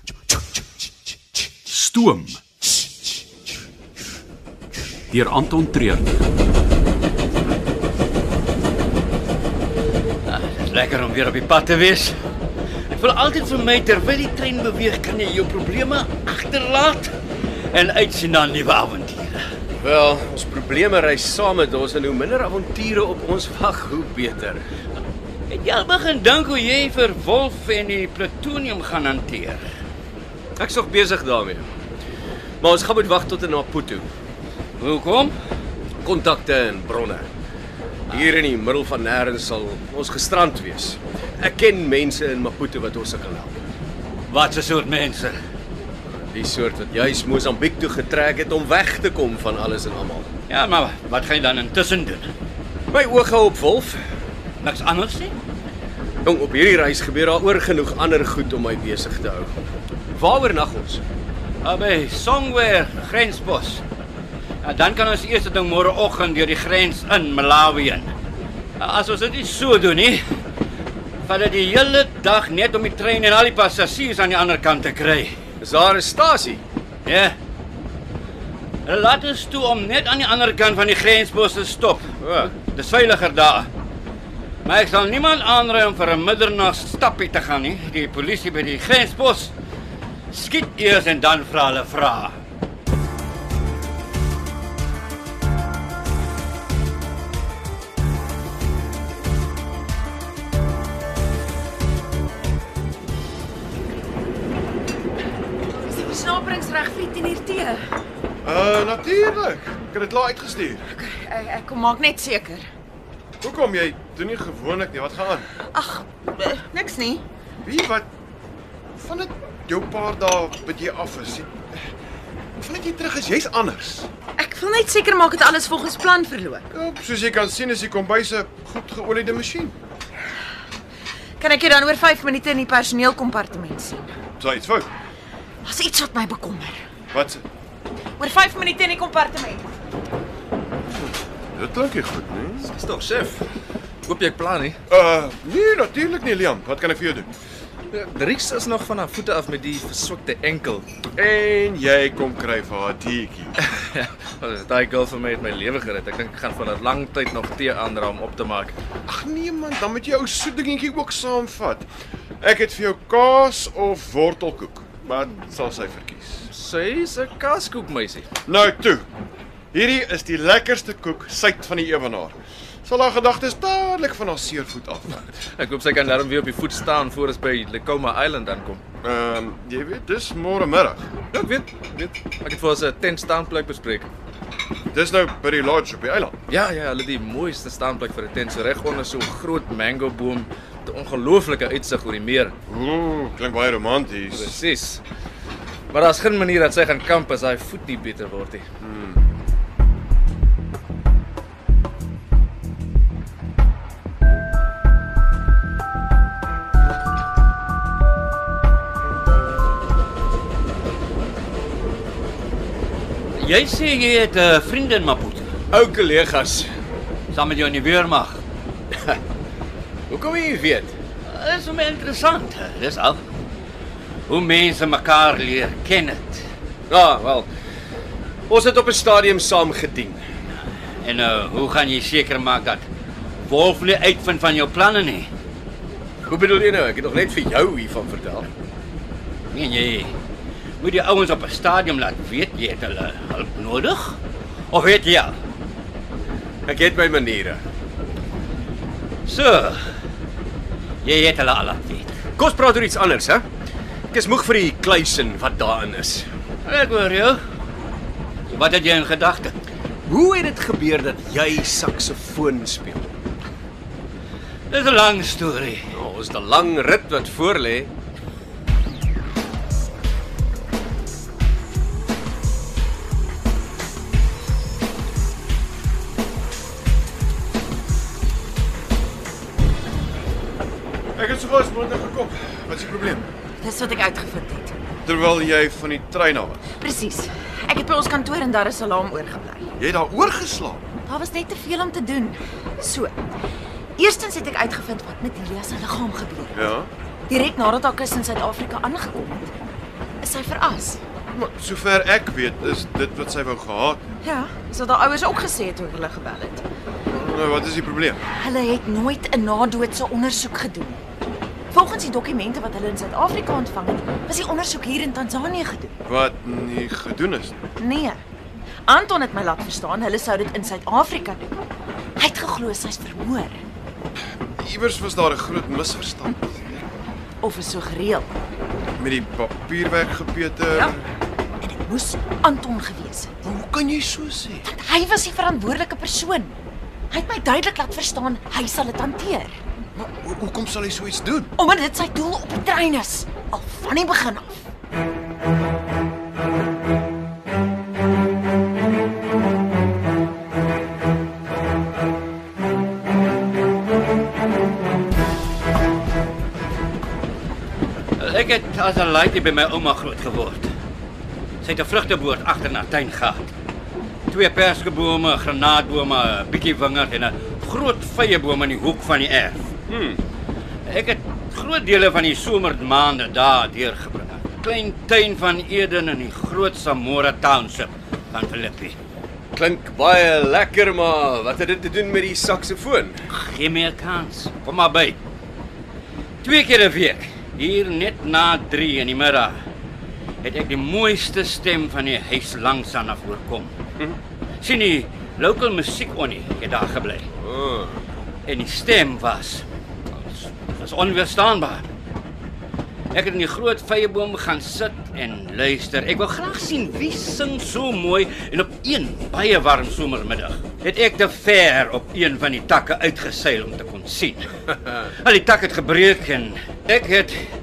Stoom. Deur Anton Treuer. Dis lekker om weer op die pad te wees. Ek wil altyd vir my terwyl die trein beweeg kan jy jou probleme agterlaat en uitsien na nuwe avonture. Wel, ons probleme ry saam met ons en hoe minder avonture op ons wag, hoe beter. Het jy al begin dink hoe jy vir Wolf en die plutonium gaan hanteer? Ek's nog besig daarmee. Maar ons gaan moet wag tot in Maputo. Hoekom? Kontakte en bronne. Hier in die middel van nêrens sal ons gestrand wees. Ek ken mense in Maputo wat ons kan help. Wat 'n soort mense. Die soort wat juis Mosambiek toe getrek het om weg te kom van alles en almal. Ja, maar wat gaan jy dan intussen doen? My oog hou op Wolf. Niks anders nie? Jong, op hierdie reis gebeur daar oor genoeg ander goed om my besig te hou. Waaroor nag ons? Albei somewhere grenspos. Ja, dan kan ons eers ding môreoggend deur die grens in Malawi in. Ja, As ons dit nie so doen nie, vat dit die hele dag net om die trein en al die passasiers aan die ander kant te kry. Is daar 'n stasie? Ja. Hulle laat ons toe om net aan die ander kant van die grenspos te stop. O, Dis veiliger daar. Maar ek sal niemand aanraai om vir 'n middernag stappie te gaan nie. Die polisie by die grenspos skiet eers en dan vra hulle vrae. Is die versnaperings reg vir 10:00 tee? Uh natuurlik. Ek het dit laat uitgestuur. Ek, ek kom maak net seker. Hoekom jy doen nie gewoonlik nie? Wat gaan aan? Ag, eh, niks nie. Wie wat van dit jou paar dae by jy af is? Van dit jy terug is jy's anders. Ek wil net seker maak dat alles volgens plan verloop. Ja, soos jy kan sien is die kombuis 'n goed geoliede masjien. Kan ek jou dan oor 5 minute in die personeelkompartement sien? So iets fout. Daar's iets wat my bekommer. Wat se- Oor 5 minute in die kompartement. dit klink nie goed nee. nie. Dis tog chef. Koop jy 'n plan nie? Uh nee, natuurlik nie Liam. Wat kan ek vir jou doen? Dries is nog van haar voete af met die verswikte enkel. En jy kom kry vir haar teetjie. Ja, Daai girl vir my het my lewe gered. Ek dink ek gaan van 'n lang tyd nog tee aandra om op te maak. Ag nee man, dan moet jy ou soet dingetjie ook saamvat. Ek het vir jou kaas of wortelkoek. Wat sal sy verkies? Sy's 'n kaskoek meisie. Nou toe. Hierdie is die lekkerste koek suid van die ewenaar. Sal haar gedagtes dadelik van haar seervoet af. Ek hoop sy kan darm weer op die voet staan voor ons by Lekoma Island aankom. Ehm, jy weet, dis môre middag. Ja, ek weet, ek weet. Ek het vir ons 'n tent staanplek bespreek. Dis nou by die lodge op die eiland. Ja, ja, hulle het die mooiste staanplek vir 'n tent so reg onder so 'n groot mango boom met 'n ongelooflike uitsig oor die meer. Ooh, klink baie romanties. Presies. Maar daar's geen manier dat sy gaan kamp as haar voet nie beter word nie. Jy sê jy het 'n vriend in Maputo, Ou kollegas, saam met jou in die weermag. hoekom jy weet? Dit Eh, is my interessant, dis al. Hoe mense mekaar leer ken het. Ja, wel. Ons het op 'n stadium saam gedien. En uh, hoe gaan jy seker maak dat Wolf nie uitvind van jou planne nie? Hoe bedoel jy nou? Ek het nog net vir jou hiervan vertel. Nee, jy moet die ouens op 'n stadium laat weet jy het hulle hulp nodig. Of weet jy? al? Ek het my maniere. So. Jy het hulle al laat weet. Kom ons praat oor iets anders, hè? Ek is moeg vir die kluisen wat daarin is. Ek hoor jou. Wat het jy in gedagte? Hoe het dit gebeur dat jy saksofoon speel? Dis 'n lang storie. Nou, ons het 'n lang rit wat voor lê. Ek het sopas moontlik gekom. Wat is die probleem? Dis wat ek uitgevind het. Terwyl jy van die trein af was. Presies. Ek het by ons kantoor in Dar es Salaam oorgebly. Jy het daar oorgeslaap. Daar was net te veel om te doen. So. Eerstens het ek uitgevind wat met Julia se liggaam gebeur het. Ja. Direk nadat haar kus in Suid-Afrika aangekom het, is sy veras. Maar sover ek weet, is dit wat sy wou gehad. het. Ja, dis wat haar ouers ook gesê het toe ek hulle gebel het. Nou, wat is die probleem? Hulle het nooit 'n nadoodse ondersoek gedoen. Volgens die dokumente wat hulle in Suid-Afrika ontvang het, was die ondersoek hier in Tansanië gedoen. Wat nie gedoen is nie. Nee. Anton het my laat verstaan hulle sou dit in Suid-Afrika doen. Hy het geglo sy's vermoor Iewers was daar 'n groot misverstand of is so gereël. met die papierwerk gepeter. Ja. En dit moes Anton gewees het. Hoe kan jy so sê? Want hy was die verantwoordelike persoon. Hy het my duidelik laat verstaan hy sal dit hanteer Maar ho hoekom sal hy so iets doen? omdat dit sy doel op die trein is al van die begin af. Ek het as 'n laaitie by my ouma groot geword. Sy het 'n vrugteboord agter in haar tuin gehad. Twee perskebome, 'n granaatbome, 'n bietjie wingerd en 'n groot vyeboom in die hoek van die erf. Hmm. Ek het groot dele van die somermaande daar deurgebring. 'n Klein tuin van Eden in die groot Samora township van Filippi. Klink baie lekker, maar wat het dit te doen met die saksofoon? Gee my 'n kans. Kom maar by. Twee keer 'n week, hier net na 3 in die middag, het ek die mooiste stem van die huis langs aan af hoorkom. Sien jy, local musiek onie het daar gebly. Oh, En die stem was was onweerstaanbaar. Ek het in die groot vyeboom gaan sit en luister. Ek wou graag sien wie sing so mooi en op een baie warm somermiddag het ek te ver op een van die takke uitgeseil om te kon sien. Al die tak het gebreek en ek het